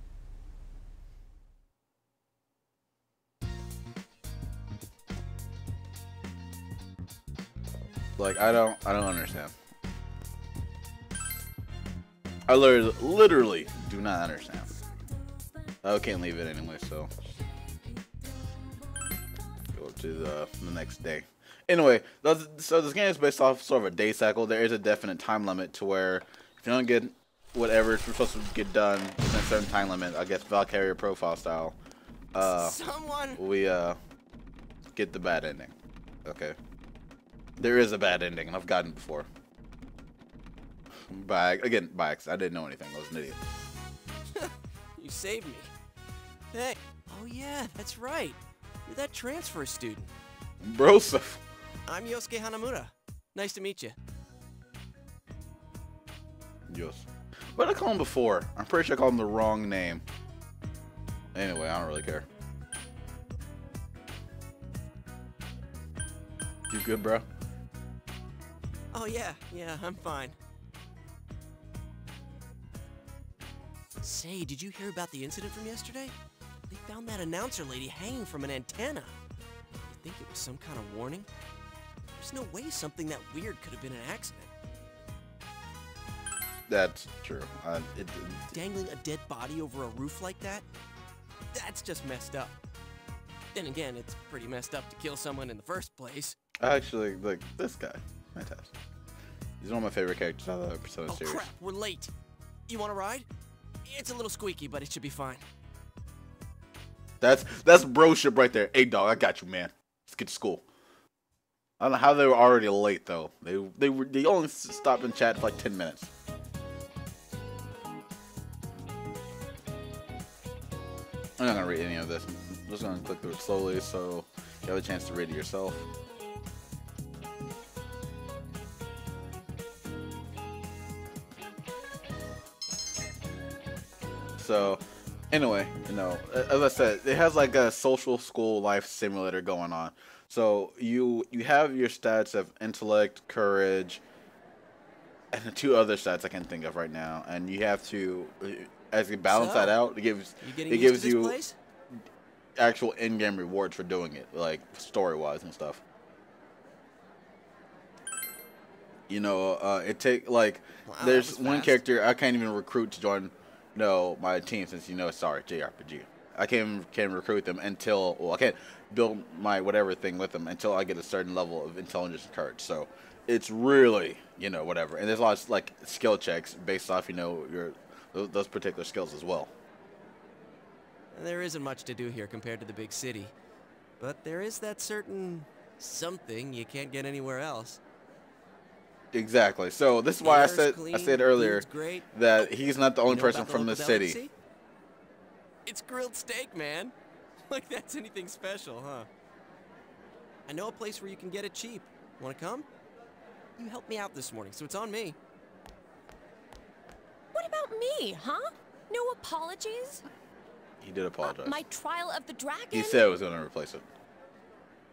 Like I don't I don't understand. I literally, literally do not understand. I can't leave it anyway, so to the the next day. Anyway, so this game is based off sort of a day cycle. There is a definite time limit to where if you don't get whatever you're supposed to get done within a certain time limit, I guess Valkyrie Profile style, uh, Someone- we uh get the bad ending. Okay. There is a bad ending, and I've gotten it before. By again, by accident. I didn't know anything. I was an idiot. You saved me. Hey. Oh yeah, that's right. You're that transfer student. Bro, I'm Yosuke Hanamura. Nice to meet you. yes. What did I call him before? I'm pretty sure I called him the wrong name. Anyway, I don't really care. You good, bro? Oh yeah, yeah, I'm fine. Say, did you hear about the incident from yesterday? They found that announcer lady hanging from an antenna. You think it was some kind of warning? There's no way something that weird could have been an accident. That's true. I, it, Dangling a dead body over a roof like that? That's just messed up. Then again, it's pretty messed up to kill someone in the first place. Actually like this guy. Fantastic. He's one of my favorite characters out of the Persona Oh series. crap, we're late. You want to ride? It's a little squeaky, but it should be fine. That's that's broship right there. Hey dog, I got you, man. Let's get to school. I don't know how they were already late though. They they were they only stopped and chat for like ten minutes. I'm not gonna read any of this. I'm just gonna click through it slowly so you have a chance to read it yourself. So, anyway, you know, as I said, it has like a social school life simulator going on. So you you have your stats of intellect, courage, and the two other stats I can think of right now, and you have to, uh, as you balance that out, it gives You it gives you place? actual in-game rewards for doing it, like story-wise and stuff. You know, uh, it take like Wow, there's one character I can't even recruit to join, know, my team since you know, sorry, JRPG. I can't can't recruit them until well, I can't build my whatever thing with them until I get a certain level of intelligence and courage. So it's really you know whatever, and there's lots like skill checks based off you know your those particular skills as well. There isn't much to do here compared to the big city. But there is that certain something you can't get anywhere else. Exactly. So this is why I Air's said I said earlier great. that he's not the You only know person from the city. delicacy? It's grilled steak, man. Like that's anything special, huh? I know a place where you can get it cheap. Want to come? You helped me out this morning, so it's on me. What about me, huh? No apologies? He did apologize. My trial of the dragon? he said he was going to replace it.